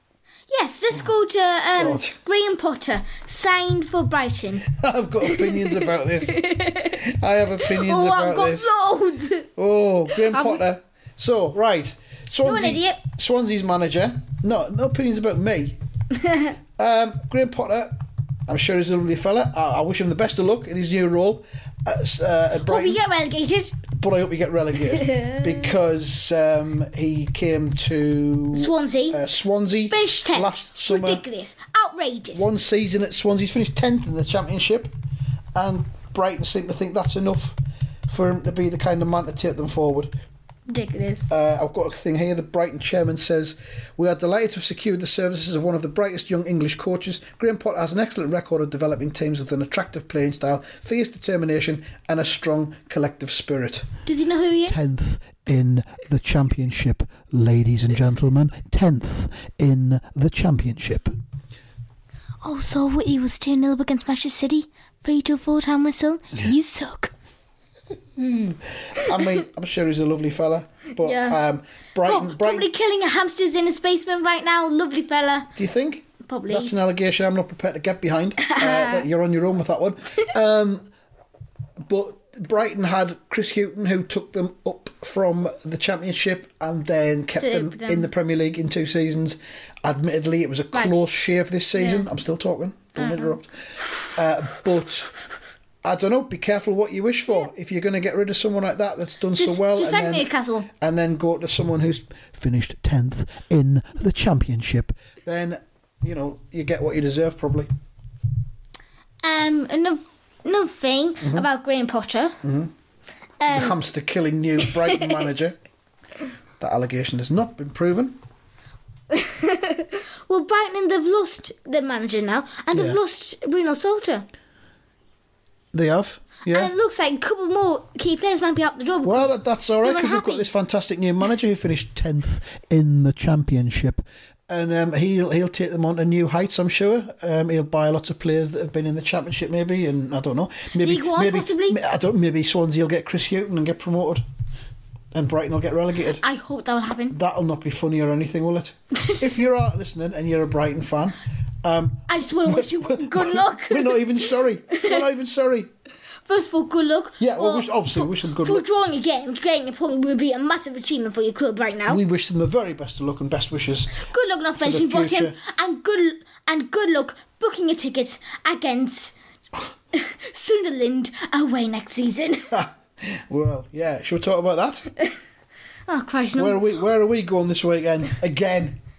Yes, let's go to um, God. Graham Potter, signed for Brighton. I've got opinions about this. I have opinions Oh, about I've got this. loads. Oh, Graham I'm- Potter. So, right. Swansea, idiot. Swansea's manager. No, no opinions about me. um, Graham Potter, I'm sure he's a lovely fella. I, I wish him the best of luck in his new role at, uh, at Hope Brighton. we get relegated. but I hope he get relegated because um, he came to Swansea. uh, Swansea Finished 10th. last summer. Ridiculous. Outrageous. One season at Swansea, he's finished 10th in the Championship, and Brighton seem to think that's enough for him to be the kind of man to take them forward. Ridiculous. Uh, I've got a thing here. The Brighton chairman says, We are delighted to have secured the services of one of the brightest young English coaches. Graham Potter has an excellent record of developing teams with an attractive playing style, fierce determination, and a strong collective spirit. Does he know who he is? 10th in the championship, ladies and gentlemen. 10th in the championship. Oh, so he was 2 0 against Manchester City. 3 to 4 time whistle. You suck. I mean, I'm sure he's a lovely fella, but Yeah. um, Brighton, Pro- Brighton. Probably killing hamsters in his basement right now. Lovely fella. Do you think? Probably. That's an allegation I'm not prepared to get behind. uh, that you're on your own with that one. Um, but Brighton had Chris Houghton, who took them up from the Championship and then kept To them, them. in the Premier League in two seasons. Admittedly, it was a Right. Uh-huh. close shave this season. I'm still talking. Don't interrupt. Uh, but I don't know. Be careful what you wish for. If you're going to get rid of someone like that that's done Just, so well, just and like then- Newcastle. and then go to someone who's finished 10th in the championship, then, you know, you get what you deserve probably. Um, another, another thing Mm-hmm. about Graham Potter. the Um, hamster killing new Brighton manager. That allegation has not been proven. well, Brighton, they've lost the manager now, and they've Yeah. lost Bruno Salter. They have. Yeah. And it looks like a couple more key players might be out the door. Well, because that, that's all right they're because they've got unhappy. this fantastic new manager who finished tenth in the championship, and um, he'll he'll take them on to new heights. I'm sure. Um, he'll buy a lot of players that have been in the championship, maybe, and I don't know. Maybe League One, maybe, possibly? I don't. Maybe Swansea will get Chris Houghton and get promoted, and Brighton will get relegated. I hope that will happen. That'll not be funny or anything, will it? if you're out listening and you're a Brighton fan, um, I just want to wish you good luck. we're not even sorry. We're not even sorry. First of all, good luck. Yeah, well, Or wish- obviously, wish them good for luck. drawing a game, getting a point would be a massive achievement for your club right now. We wish them the very best of luck and best wishes. good luck not finishing bottom, future. and good and good luck booking your tickets against Sunderland away next season. Well, yeah, shall we talk about that? oh Christ, no! Where are we where are we going this weekend? Again.